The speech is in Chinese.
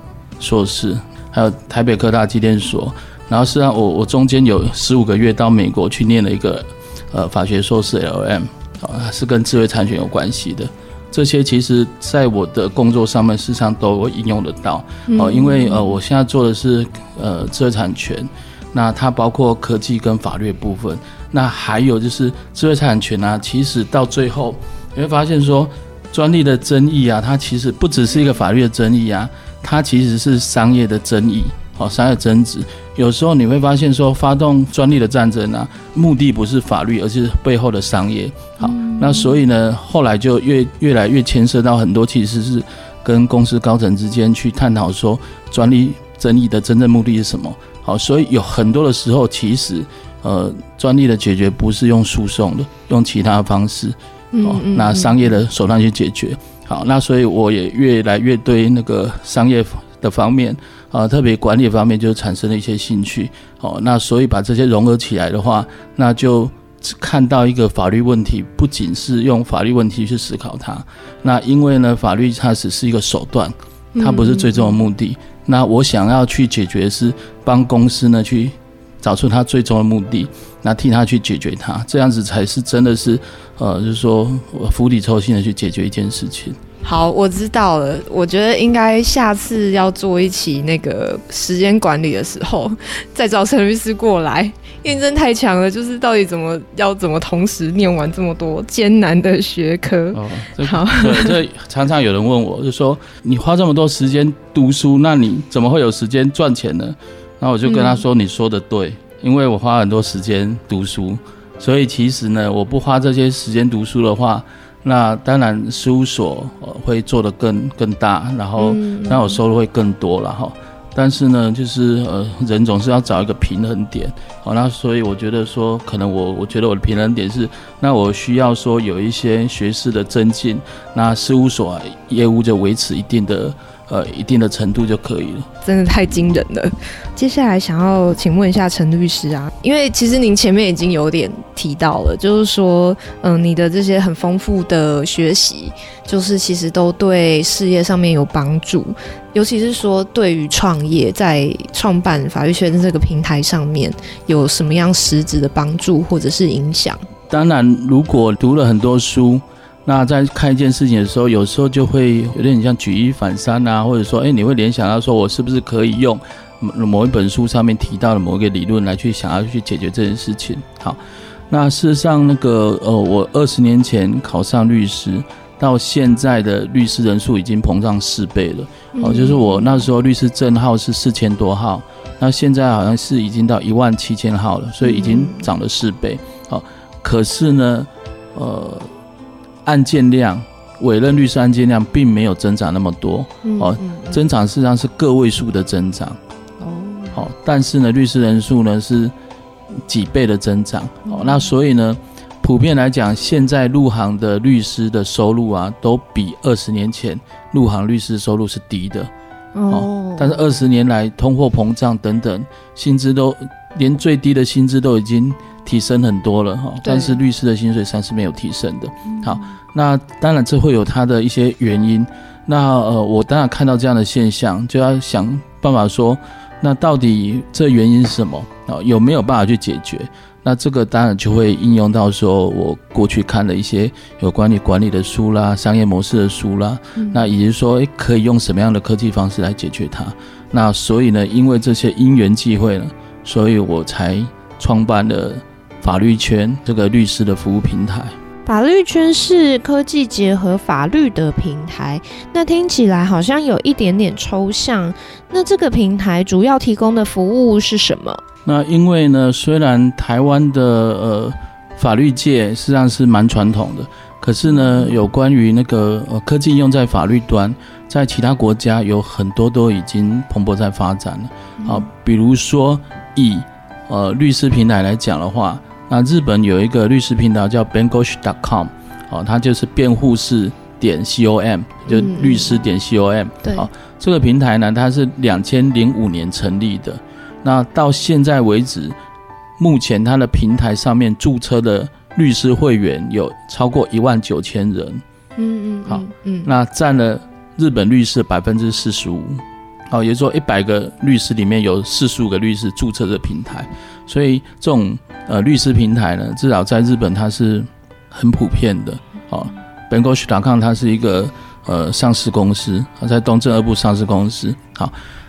硕士，还有台北科大机电所，然后实际上我我中间有十五个月到美国去念了一个呃法学硕士 LM，啊是跟智慧产权有关系的。这些其实在我的工作上面，事实上都会应用得到。哦，因为呃，我现在做的是呃知识产权，那它包括科技跟法律的部分，那还有就是知识产权啊，其实到最后你会发现说，专利的争议啊，它其实不只是一个法律的争议啊，它其实是商业的争议。哦，商业争执，有时候你会发现说，发动专利的战争啊，目的不是法律，而是背后的商业。好，那所以呢，后来就越越来越牵涉到很多，其实是跟公司高层之间去探讨说，专利争议的真正目的是什么。好，所以有很多的时候，其实呃，专利的解决不是用诉讼的，用其他的方式，哦，拿商业的手段去解决。好，那所以我也越来越对那个商业的方面。啊，特别管理方面就产生了一些兴趣，哦，那所以把这些融合起来的话，那就看到一个法律问题，不仅是用法律问题去思考它，那因为呢，法律它只是一个手段，它不是最终的目的。嗯、那我想要去解决是帮公司呢去找出它最终的目的，那替他去解决它，这样子才是真的是，呃，就是说我釜底抽薪的去解决一件事情。好，我知道了。我觉得应该下次要做一期那个时间管理的时候，再找陈律师过来，因为真太强了。就是到底怎么要怎么同时念完这么多艰难的学科？哦，好，对，这常常有人问我，就说你花这么多时间读书，那你怎么会有时间赚钱呢？那我就跟他说，你说的对，嗯，因为我花很多时间读书，所以其实呢，我不花这些时间读书的话。那当然，事务所会做得更更大，然后那我收入会更多了哈。但是呢，就是呃，人总是要找一个平衡点，好，那所以我觉得说，可能我我觉得我的平衡点是，那我需要说有一些学识的增进，那事务所业务就维持一定的。呃，一定的程度就可以了，真的太惊人了。接下来想要请问一下陈律师啊，因为其实您前面已经有点提到了，就是说，嗯、呃，你的这些很丰富的学习，就是其实都对事业上面有帮助，尤其是说对于创业，在创办法律学院这个平台上面有什么样实质的帮助或者是影响？当然，如果读了很多书。那在看一件事情的时候，有时候就会有点像举一反三啊，或者说，哎，你会联想到说，我是不是可以用某一本书上面提到的某一个理论来去想要去解决这件事情？好，那事实上，那个呃，我二十年前考上律师，到现在的律师人数已经膨胀四倍了。哦，就是我那时候律师证号是四千多号，那现在好像是已经到一万七千号了，所以已经涨了四倍。好，可是呢，呃。案件量，委任律师案件量并没有增长那么多，哦，增长事实上是个位数的增长，哦，好，但是呢，律师人数呢是几倍的增长，哦，那所以呢，普遍来讲，现在入行的律师的收入啊，都比二十年前入行律师收入是低的，哦，但是二十年来通货膨胀等等，薪资都连最低的薪资都已经。提升很多了哈，但是律师的薪水上是没有提升的。好，那当然这会有它的一些原因。那呃，我当然看到这样的现象，就要想办法说，那到底这原因是什么啊？有没有办法去解决？那这个当然就会应用到说，我过去看的一些有关于管理的书啦、商业模式的书啦，嗯、那也就是说，诶，可以用什么样的科技方式来解决它？那所以呢，因为这些因缘际会呢，所以我才创办了法律圈这个律师的服务平台。法律圈是科技结合法律的平台，那听起来好像有一点点抽象。那这个平台主要提供的服务是什么？那因为呢，虽然台湾的呃法律界实际上是蛮传统的，可是呢，有关于那个呃科技用在法律端，在其他国家有很多都已经蓬勃在发展了。好、嗯，比如说以呃律师平台来讲的话，那日本有一个律师频道叫 Bengoshi.com，哦，它就是辩护士点 com，就律师点 com、嗯。对，好，这个平台呢，它是两千零五年成立的。那到现在为止，目前它的平台上面注册的律师会员有超过一万九千人。嗯嗯，好，嗯，那占了日本律师百分之四十五。好，也就是说一百个律师里面有四十五个律师注册的平台，所以这种呃律师平台呢，至少在日本它是很普遍的。好，Bengoshi.com 它是一个呃上市公司，在东正二部上市公司。好。